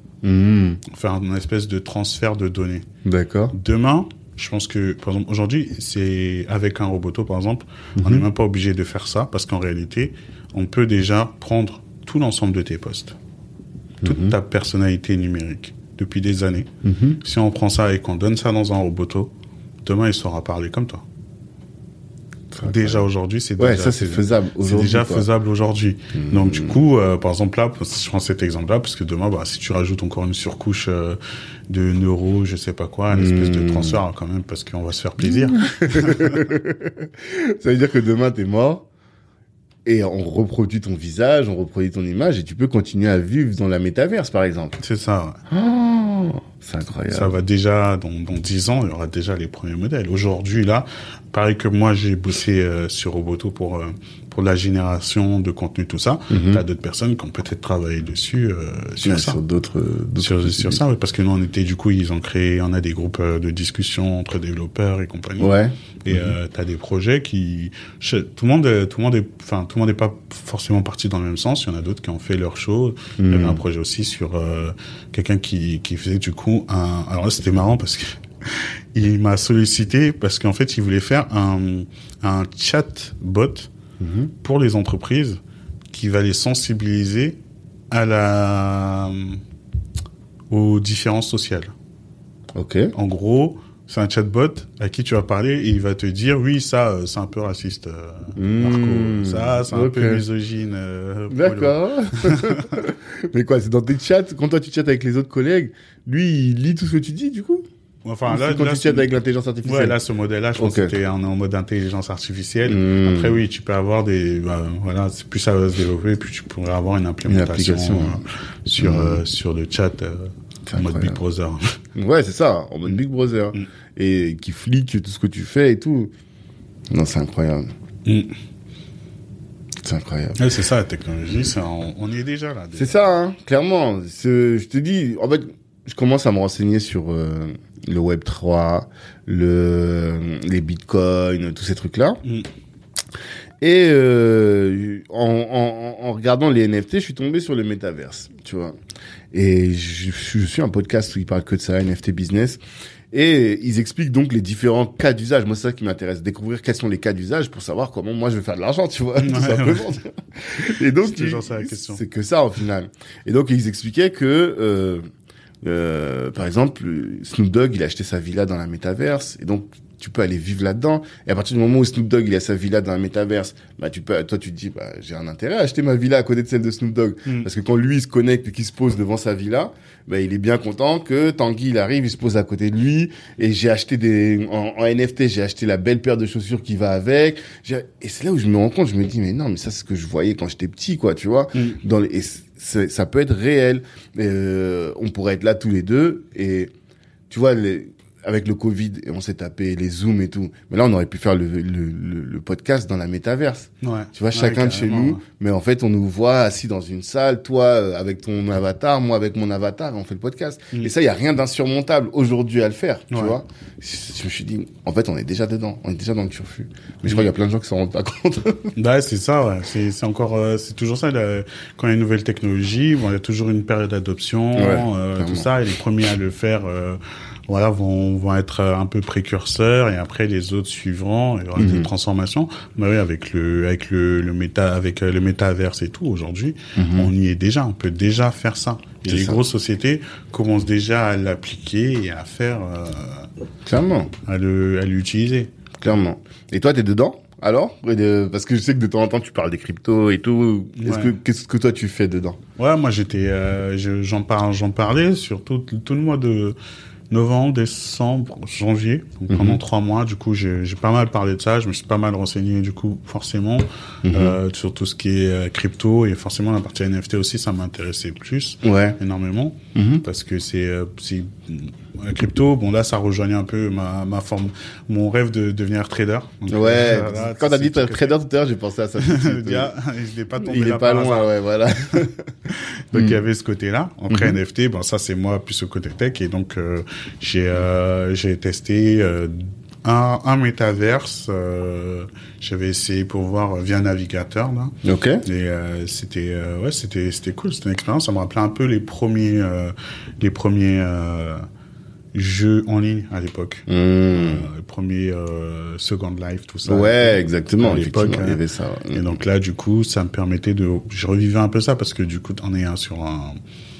Faire une espèce de transfert de données. D'accord. Demain, je pense que, par exemple, aujourd'hui, c'est avec un roboto, par exemple, on Mhm. n'est même pas obligé de faire ça parce qu'en réalité, on peut déjà prendre tout l'ensemble de tes postes, toute Mhm. ta personnalité numérique depuis des années. Mhm. Si on prend ça et qu'on donne ça dans un roboto, demain, il saura parler comme toi. Déjà aujourd'hui, c'est Ouais, déjà ça c'est faisable c'est aujourd'hui. déjà quoi. faisable aujourd'hui. Mhm. Donc du coup, euh, par exemple là, je prends cet exemple-là parce que demain, bah, si tu rajoutes encore une surcouche euh, de neuros, je sais pas quoi, une espèce de transfert quand même, parce qu'on va se faire plaisir. Ça veut dire que demain t'es mort et on reproduit ton visage, on reproduit ton image et tu peux continuer à vivre dans la métaverse par exemple. C'est ça. ouais. Oh, c'est incroyable. Ça va déjà dans dans dix ans, il y aura déjà les premiers modèles. Aujourd'hui là, pareil que moi, j'ai bossé euh, sur Roboto pour euh, pour la génération de contenu tout ça. Mhm. T'as d'autres personnes qui ont peut-être travaillé dessus euh, sur Ouais, ça. sur d'autres d'autres sur, sur ça, oui, parce que nous, on était, du coup, ils ont créé, on a des groupes euh, de discussion entre développeurs et compagnie. Ouais. Et euh, t'as des projets qui, je- tout le monde, est- tout le monde est, enfin, tout le monde n'est pas forcément parti dans le même sens. Il y en a d'autres qui ont fait leur chose. Il y avait Mhm. un projet aussi sur euh, quelqu'un qui, qui faisait du coup coup, un, alors là, c'était marrant parce que il m'a sollicité parce qu'en fait, il voulait faire un, un chat bot Mhm. pour les entreprises qui va les sensibiliser à la, aux différences sociales. Ok. En gros, c'est un chatbot à qui tu vas parler et il va te dire oui ça euh, c'est un peu raciste euh, Marco Mmh, ça c'est un peu misogyne euh. D'accord. Mais quoi, c'est dans tes chats, quand toi tu chattes avec les autres collègues, lui il lit tout ce que tu dis du coup? Enfin Ou là, quand là, tu chattes avec l'intelligence artificielle? Ouais là ce modèle là je pense Ok. que c'était en, en mode intelligence artificielle Mmh. après oui tu peux avoir des bah, voilà c'est plus ça va se développer plus tu pourrais avoir une implémentation application, sur Mmh. euh, sur le chat en mode Big. Brother Ouais, c'est ça, en mode Big Brother. Mm. Et qui flique tout ce que tu fais et tout. Non, c'est incroyable. Mm. C'est incroyable. Ouais, c'est ça la technologie ça, on, on y est déjà là C'est ça, hein, clairement. Je te dis, en fait, je commence à me renseigner sur euh, le Web 3, le, les bitcoins, tous ces trucs-là. Mm. Et euh, en, en, en regardant les NFT, je suis tombé sur le métaverse, tu vois. Et je, je suis un podcast où ils parlent que de ça, NFT business. Et ils expliquent donc les différents cas d'usage. Moi, c'est ça qui m'intéresse, découvrir quels sont les cas d'usage pour savoir comment moi je vais faire de l'argent, tu vois, tout Ouais, simplement. Et donc. C'est que ça, au final. Et donc, ils expliquaient que, euh, euh, par exemple, Snoop Dogg, il a acheté sa villa dans la métaverse. Et donc, tu peux aller vivre là-dedans. Et à partir du moment où Snoop Dogg, il a sa villa dans la métaverse, bah, tu peux, toi, tu te dis, bah, j'ai un intérêt à acheter ma villa à côté de celle de Snoop Dogg. Mm. Parce que quand lui, il se connecte et qu'il se pose devant sa villa, bah, il est bien content que Tanguy, il arrive, il se pose à côté de lui. Et j'ai acheté des, en, en NFT, j'ai acheté la belle paire de chaussures qui va avec. Et c'est là où je me rends compte, je me dis, mais non, mais ça, c'est ce que je voyais quand j'étais petit, quoi, tu vois. Mm. Dans les, et ça peut être réel. Euh, on pourrait être là tous les deux et tu vois, les, avec le Covid, on s'est tapé les Zooms et tout. Mais là, on aurait pu faire le, le, le, le podcast dans la métaverse. Ouais. Tu vois, Ouais, chacun de chez nous, ouais. mais en fait, on nous voit assis dans une salle, toi euh, avec ton avatar, moi avec mon avatar, et on fait le podcast. Mm. Et ça, il y a rien d'insurmontable aujourd'hui à le faire, tu vois. Je me suis dit, en fait, on est déjà dedans, on est déjà dans le turfu. Mais je crois qu'il y a plein de gens qui s'en rendent pas compte. Bah, c'est ça, ouais. C'est, encore, euh, c'est toujours ça. là. quand il y a une nouvelle technologie, bon, il y a toujours une période d'adoption, euh, tout ça. Et les premiers à le faire, euh, voilà, vont, vont être euh, un peu précurseurs, et après les autres suivront. Il y aura Mhm. des transformations. Bah oui, avec le, avec le, le méta, avec euh, le métaverse et tout aujourd'hui, Mhm. on y est déjà. On peut déjà faire ça. Et les ça. grosses sociétés commencent déjà à l'appliquer et à faire, euh, Clairement. à le, à l'utiliser. Clairement. Et toi, t'es dedans alors? Parce que je sais que de temps en temps, tu parles des cryptos et tout. Est-ce Ouais. que qu'est-ce que toi tu fais dedans? Ouais, moi j'étais, euh, je- j'en parle, j'en parlais sur tout, tout le mois de novembre, décembre, janvier, donc Mhm. pendant trois mois. Du coup, j'ai pas mal parlé de ça. Je me suis pas mal renseigné, du coup, forcément, Mhm. euh, sur tout ce qui est euh, crypto et forcément la partie NFT aussi, ça m'intéressait plus Ouais. énormément Mhm. parce que c'est euh, crypto. Bon là, ça rejoignait un peu ma ma forme, mon rêve de devenir trader. Donc, Ouais. euh, là, Quand t'as dit trader tout à l'heure, j'ai pensé à ça. ah, je l'ai pas tombé Il pas loin, ouais, voilà. Donc Mm. il y avait ce côté-là. Après Mhm. NFT, bon ça c'est moi plus au côté tech et donc euh, j'ai euh, j'ai testé euh, un, un métaverse. euh, J'avais essayé pour voir via navigateur là ok. et euh, c'était euh, ouais c'était c'était cool. C'était une expérience. Ça me rappelait un peu les premiers euh, les premiers euh, jeux en ligne à l'époque. Hmm. Euh, les premiers euh, Second Life tout ça. Ouais, exactement. À l'époque, il y hein. avait ça. Et donc là, du coup, ça me permettait de, je revivais un peu ça parce que du coup, on est sur un,